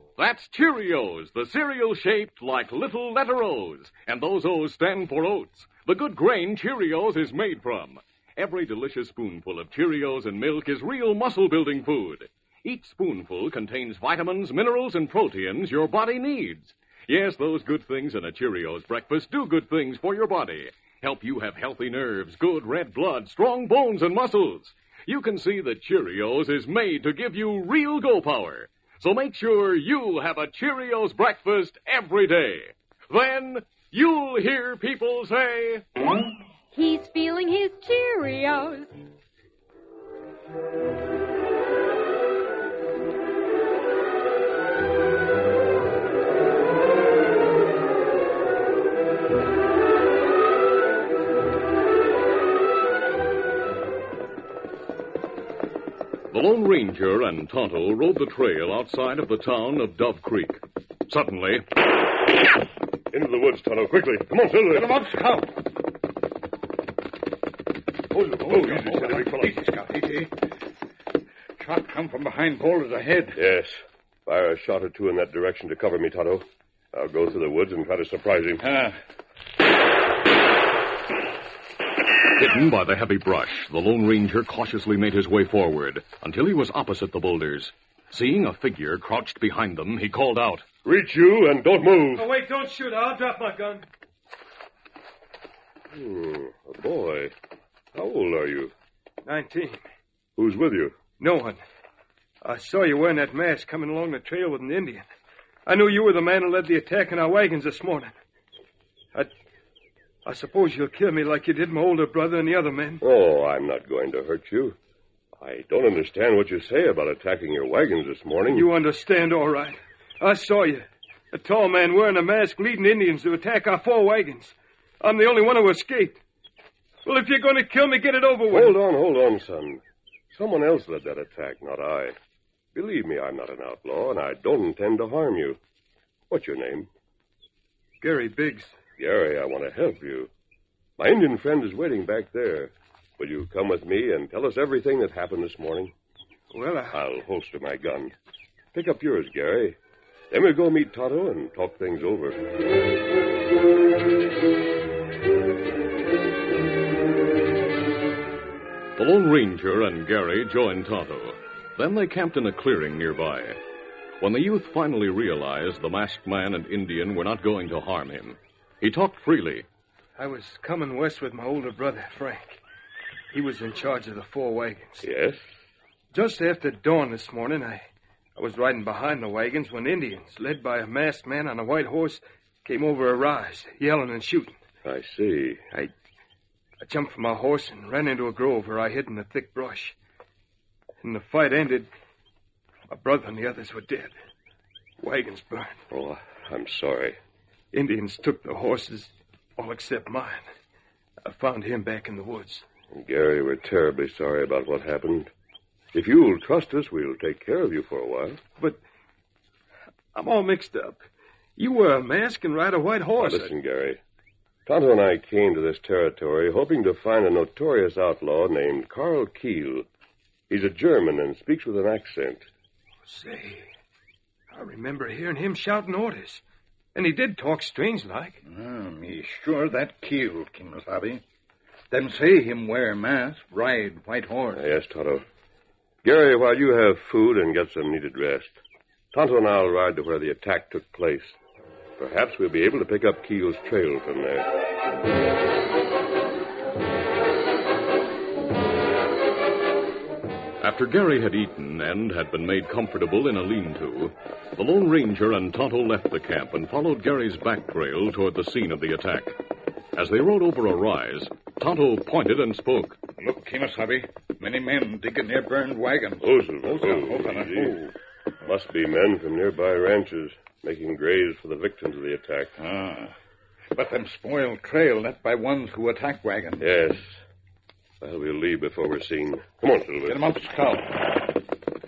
That's Cheerios, the cereal shaped like little letter O's. And those O's stand for oats. The good grain Cheerios is made from. Every delicious spoonful of Cheerios and milk is real muscle building food. Each spoonful contains vitamins, minerals, and proteins your body needs. Yes, those good things in a Cheerios breakfast do good things for your body. Help you have healthy nerves, good red blood, strong bones, and muscles. You can see that Cheerios is made to give you real go power. So make sure you have a Cheerios breakfast every day. Then you'll hear people say, He's feeling his Cheerios. The Lone Ranger and Tonto rode the trail outside of the town of Dove Creek. Suddenly, Into the woods, Tonto, quickly. Come on, Silver. Get him up, Scout. Oh, oh, easy, steady, big fella. Easy, Scout, easy. Shot come from behind boulders ahead. Yes. Fire a shot or two in that direction to cover me, Tonto. I'll go through the woods and try to surprise him. Ah, hidden by the heavy brush, the Lone Ranger cautiously made his way forward until he was opposite the boulders. Seeing a figure crouched behind them, he called out. Reach you and don't move. Oh, wait, don't shoot. I'll drop my gun. Hmm, a boy. How old are you? Nineteen. Who's with you? No one. I saw you wearing that mask coming along the trail with an Indian. I knew you were the man who led the attack on our wagons this morning. I, I suppose you'll kill me like you did my older brother and the other men. Oh, I'm not going to hurt you. I don't understand what you say about attacking your wagons this morning. You understand, all right. I saw you. A tall man wearing a mask leading Indians to attack our four wagons. I'm the only one who escaped. Well, if you're going to kill me, get it over with. Hold on, hold on, son. Someone else led that attack, not I. Believe me, I'm not an outlaw, and I don't intend to harm you. What's your name? Gary Biggs. Gary, I want to help you. My Indian friend is waiting back there. Will you come with me and tell us everything that happened this morning? Well, I... I'll holster my gun. Pick up yours, Gary. Then we'll go meet Tonto and talk things over. The Lone Ranger and Gary joined Tonto. Then they camped in a clearing nearby. When the youth finally realized the masked man and Indian were not going to harm him, he talked freely. I was coming west with my older brother, Frank. He was in charge of the four wagons. Yes? Just after dawn this morning, I, I was riding behind the wagons when Indians, led by a masked man on a white horse, came over a rise, yelling and shooting. I see. I I jumped from my horse and ran into a grove where I hid in the thick brush. And the fight ended. My brother and the others were dead. Wagons burned. Oh, I'm sorry. Indians took the horses, all except mine. I found him back in the woods. And Gary, we're terribly sorry about what happened. If you'll trust us, we'll take care of you for a while. But I'm all mixed up. You wear a mask and ride a white Now, horse. listen, Gary. Tonto and I came to this territory hoping to find a notorious outlaw named Carl Keel. He's a German and speaks with an accent. Say, I remember hearing him shouting orders. And he did talk strange like. Ah, me sure that killed Kimasabi. Them say him wear mask, ride white horse. Ah, Yes, Tonto. Gary, while you have food and get some needed rest, Tonto and I'll ride to where the attack took place. Perhaps we'll be able to pick up Keel's trail from there. After Gary had eaten and had been made comfortable in a lean-to, the Lone Ranger and Tonto left the camp and followed Gary's back trail toward the scene of the attack. As they rode over a rise, Tonto pointed and spoke. Look, Kimasabi, many men digging their burned wagon. Those Oh, oh, easy. Must be men from nearby ranches making graves for the victims of the attack. Ah. But them spoiled trail left by ones who attacked wagon. Yes. Well, we'll leave before we're seen. Come on, Get Silver. 'em up, Scout.